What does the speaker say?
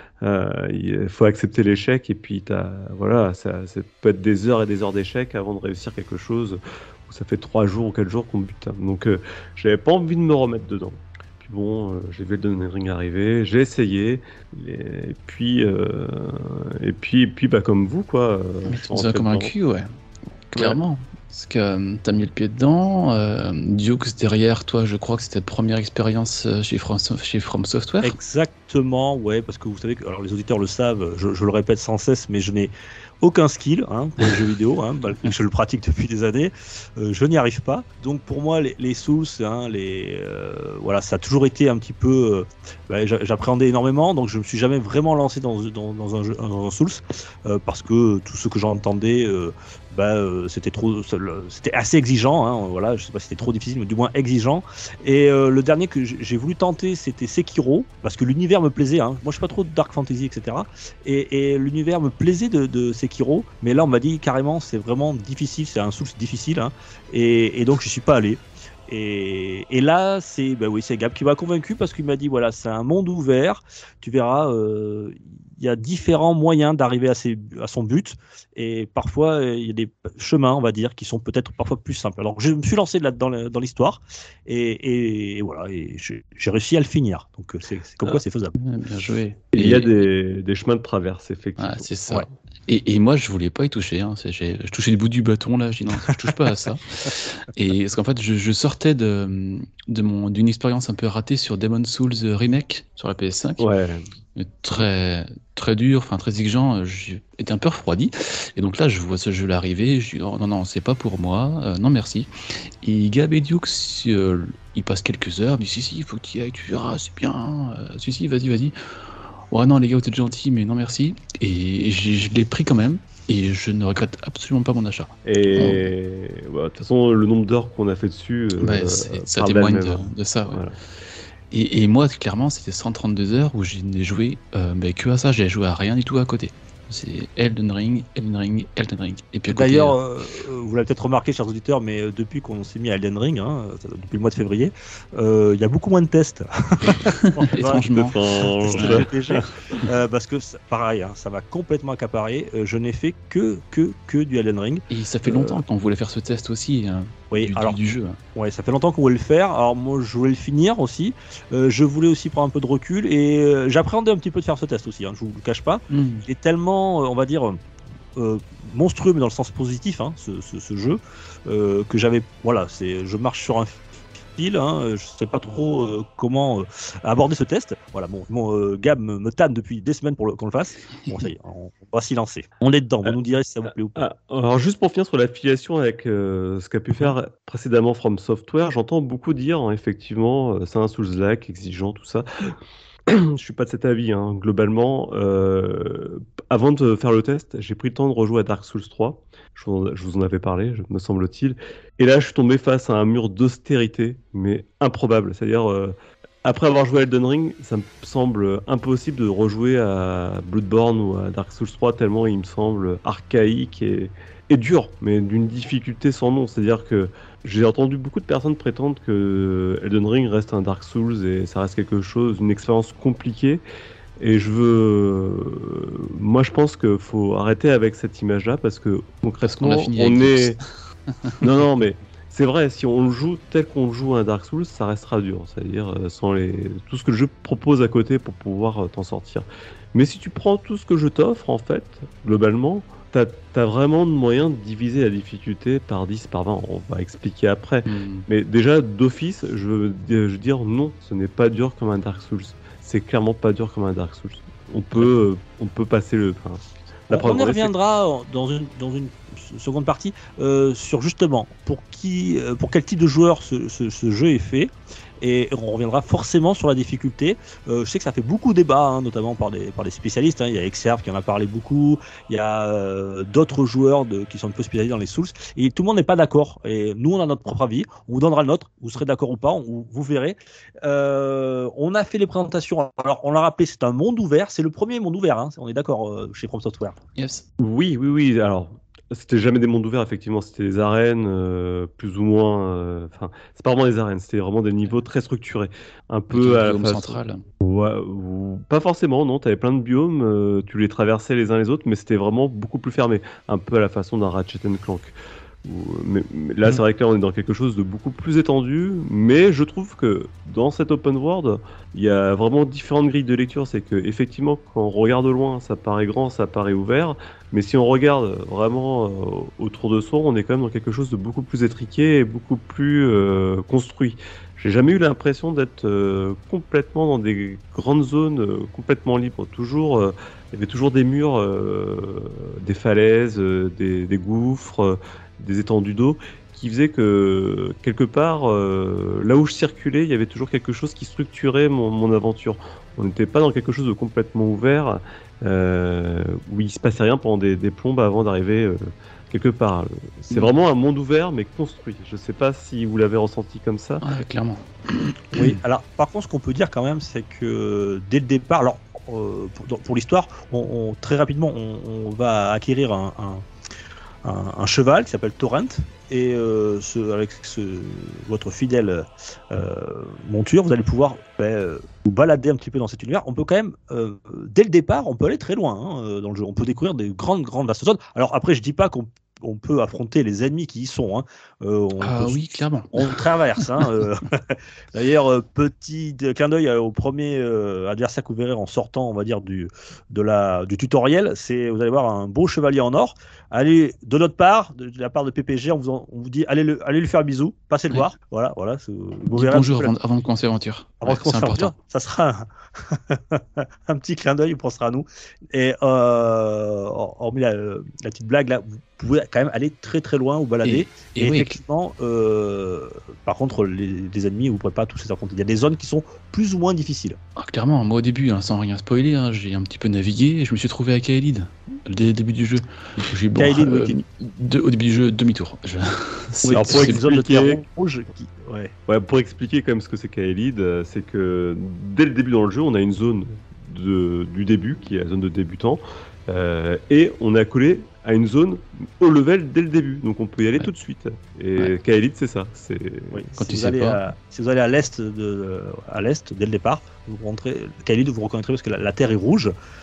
il faut accepter l'échec et puis t'as, voilà, ça, ça peut être des heures et des heures d'échec avant de réussir quelque chose où ça fait trois jours ou quatre jours qu'on bute. Donc euh, j'avais pas envie de me remettre dedans. Puis bon, euh, j'ai vu Elden Ring arriver, j'ai essayé, et puis, euh, et puis, et puis, bah comme vous quoi. euh, Mais tu nous as convaincu, ouais. Clairement. Parce que euh, t'as mis le pied dedans. Euh, Dukes derrière toi, je crois que c'était ta première expérience euh, chez From, Software. Exactement, ouais, parce que vous savez que, alors les auditeurs le savent, je, le répète sans cesse, mais je n'ai aucun skill hein, pour les jeux vidéo, hein, je le pratique depuis des années, euh, je n'y arrive pas. Donc pour moi, les, les Souls, hein, voilà, ça a toujours été un petit peu, bah, j'a- j'appréhendais énormément, donc je me suis jamais vraiment lancé dans, un, jeu, dans un Souls, parce que tout ce que j'entendais, bah, euh, c'était trop, le- c'était assez exigeant, hein, voilà, je sais pas si c'était trop difficile, mais du moins exigeant. Et euh, le dernier que j'ai voulu tenter, c'était Sekiro, parce que l'univers me plaisait. Hein. Moi, je suis pas trop de Dark Fantasy, etc. Et, l'univers me plaisait de, Sekiro, mais là, on m'a dit carrément, c'est vraiment difficile, c'est un Souls difficile. Hein. Et, donc, je suis pas allé. Et, là, c'est bah oui, Gab qui m'a convaincu parce qu'il m'a dit voilà, c'est un monde ouvert. Tu verras, euh, il y a différents moyens d'arriver à, ses- à son but. Et parfois, euh, il y a des chemins, on va dire, qui sont peut-être parfois plus simples. Alors, je me suis lancé là dans l'histoire. Et, et- et voilà, et j'ai réussi à le finir. Donc, euh, c'est comme quoi c'est faisable. Bien joué. Il y a des, des chemins de traverse, effectivement. Ah, c'est ça. Ouais. Et, et moi, je voulais pas y toucher. Hein. Je touchais le bout du bâton là. Je dis non, je touche pas à ça. Et parce qu'en fait, je, je sortais de, de mon d'une expérience un peu ratée sur Demon Souls Remake sur la PS5. Ouais. Très très dur, enfin très exigeant. J'ai été un peu refroidi. Et donc là, je vois ce jeu arriver. Je dis oh, non non, c'est pas pour moi. Euh, non merci. Et Gab et Dukes, euh, il passe quelques heures. Il dit si si, il faut que tu y ailles. Tu verras, c'est bien. Euh, si si, vas-y vas-y. Ouais non les gars, vous êtes gentils, mais non merci. Et je l'ai pris quand même. Et je ne regrette absolument pas mon achat. Et bah, de toute façon, le nombre d'heures qu'on a fait dessus, euh, c'est- ça témoigne de, de ça. ouais. Voilà. Et, et moi, clairement, c'était 132 heures où je n'ai joué euh, mais que à ça. J'ai joué à rien du tout à côté. C'est Elden Ring, Elden Ring, Elden Ring. Et puis D'ailleurs, euh, euh, vous l'avez peut-être remarqué, chers auditeurs, mais depuis qu'on s'est mis à Elden Ring, hein, depuis le mois de février, euh, il y a beaucoup moins de tests. étrangement. Euh, parce que pareil, hein, ça m'a complètement accaparé. Je n'ai fait que que que du Elden Ring. Et ça fait longtemps qu'on voulait faire ce test aussi hein, Oui, du, alors du jeu. hein. ouais, ça fait longtemps qu'on voulait le faire. Alors moi, je voulais le finir aussi. Euh, je voulais aussi prendre un peu de recul et euh, j'appréhendais un petit peu de faire ce test aussi. Hein, je vous le cache pas. Hmm. il est tellement, euh, on va dire, euh, monstrueux, mais dans le sens positif, hein, ce, ce- ce jeu, euh, que j'avais, voilà, c'est, je marche sur un hein, je sais pas trop euh, comment euh, aborder ce test. Voilà, mon euh, Gab me, me depuis des semaines pour qu'on le fasse. Bon, ça y est, on, va s'y lancer. On est dedans, vous nous direz si ça vous plaît ou pas. Ah, alors juste pour finir sur l'affiliation avec euh, ce qu'a pu faire précédemment From Software, j'entends beaucoup dire hein, effectivement euh, c'est un Souls-like exigeant tout ça. Je suis pas de cet avis hein. globalement. euh, avant de faire le test, j'ai pris le temps de rejouer à Dark Souls 3. Je vous en, avais parlé, me semble-t-il. Et là, je suis tombé face à un mur d'austérité, mais improbable. C'est-à-dire euh, Après avoir joué à Elden Ring, ça me semble impossible de rejouer à Bloodborne ou à Dark Souls 3 tellement il me semble archaïque et dur, mais d'une difficulté sans nom. C'est-à-dire que j'ai entendu beaucoup de personnes prétendre que Elden Ring reste un Dark Souls et ça reste quelque chose, une expérience compliquée. Et je veux, moi je pense qu'il faut arrêter avec cette image-là parce que concrètement, on avec est, non non mais c'est vrai, si on le joue tel qu'on joue un Dark Souls, ça restera dur. C'est-à-dire euh, sans les... tout ce que le jeu propose à côté pour pouvoir euh, t'en sortir. Mais si tu prends tout ce que je t'offre, en fait, globalement, t'as as vraiment de moyens de diviser la difficulté par 10, par 20. On va expliquer après. Hmm. Mais déjà, d'office, je veux dire non, ce n'est pas dur comme un Dark Souls. C'est clairement pas dur comme un Dark Souls. On peut, euh, on peut passer le. enfin, la On, on y progresser. reviendra en- dans une, dans une s- seconde partie euh, sur justement pour qui, euh, pour quel type de joueur ce, ce- ce jeu est fait. Et on reviendra forcément sur la difficulté. Euh, je sais que ça fait beaucoup débat, hein, notamment par des, par des spécialistes. hein. Il y a Exerve qui en a parlé beaucoup. Il y a euh, d'autres joueurs de, qui sont un peu spécialisés dans les Souls. Et tout le monde n'est pas d'accord. Et nous, on a notre propre avis. On vous donnera le nôtre. Vous serez d'accord ou pas. On- vous verrez. Euh, on a fait les présentations. Alors, on l'a rappelé, c'est un monde ouvert. C'est le premier monde ouvert. hein. On est d'accord euh, chez From Software. Yes. Oui, oui, oui. Alors, c'était jamais des mondes ouverts, effectivement. C'était des arènes, euh, plus ou moins. euh, Enfin, c'est pas vraiment des arènes. C'était vraiment des niveaux très structurés. Un peu à la central. Ouais, ou- pas forcément, non. T'avais plein de biomes, euh, tu les traversais les uns les autres, mais c'était vraiment beaucoup plus fermé, un peu à la façon d'un Ratchet Clank. Mais là, c'est vrai que là, on est dans quelque chose de beaucoup plus étendu, mais je trouve que dans cet open world, il y a vraiment différentes grilles de lecture. C'est que effectivement, quand on regarde de loin, ça paraît grand, ça paraît ouvert, mais si on regarde vraiment euh, autour de soi, on est quand même dans quelque chose de beaucoup plus étriqué et beaucoup plus euh, construit. J'ai jamais eu l'impression d'être euh, complètement dans des grandes zones euh, complètement libres. Toujours, euh, il y avait toujours des murs, euh, des falaises, euh, des, gouffres, euh, des étendues d'eau, qui faisaient que quelque part, euh, là où je circulais, il y avait toujours quelque chose qui structurait mon, mon aventure. On n'était pas dans quelque chose de complètement ouvert, euh, où il se passait rien pendant des, des plombes avant d'arriver euh, quelque part. C'est Mm. vraiment un monde ouvert mais construit. Je sais pas si vous l'avez ressenti comme ça. Ouais, clairement. Oui, alors par contre, ce qu'on peut dire quand même, c'est que dès le départ, alors euh, pour, l'histoire, on, on- très rapidement, on, on va acquérir un, un- un- cheval qui s'appelle Torrent, et euh, avec votre fidèle euh, monture, vous allez pouvoir ben, euh, vous balader un petit peu dans cet univers. On peut quand même, dès le départ, on peut aller très loin hein, dans le jeu. On peut découvrir des grandes, grandes vastes zones. Alors après, je dis pas qu'on on peut affronter les ennemis qui y sont. hein. Euh, on Ah peut oui, clairement. on traverse. Hein, euh. D'ailleurs, euh, petit clin d'œil au premier adversaire que vous verrez en sortant, on va dire, du, de la, du tutoriel. C'est, vous allez voir un beau chevalier en or. Allez, de notre part, de, de la part de PPG, on vous, en- on vous dit allez, le, allez lui faire un bisou, passez le Ouais. voir. Voilà, voilà. Vous verrez bonjour avant, avant de commencer l'aventure. avant Ouais, de commencer l'aventure, ça sera un, un petit clin d'œil, il pensera à nous. Et euh, hormis la, la petite blague, là, vous pouvez quand même aller très très loin, vous balader. Et, Et, oui, euh, par contre, les, les ennemis, vous ne pourrez pas tous les affronter. Il y a des zones qui sont plus ou moins difficiles. ah, clairement, moi au début, hein, sans rien spoiler, hein, j'ai un petit peu navigué et je me suis trouvé à Kaelid dès le début du jeu. Donc, J'ai bon, Kaelid, oui, euh, de- au début du jeu, demi-tour. Je- c'est- alors, pour c'est- une zone de expliquer-. Ouais. Ouais, pour expliquer quand même ce que c'est Kaelid, euh, c'est que dès le début dans le jeu, on a une zone de, du début, qui est la zone de débutant, euh, et on est accolé à une zone au level dès le début, donc on peut y aller Ouais. tout de suite. Et Ouais. C'est ça. C'est Oui. Quand si, tu vous sais allez pas. à, si vous allez à l'est de à l'est dès le départ, vous rentrez vous reconnaîtrez parce que la, la terre est rouge,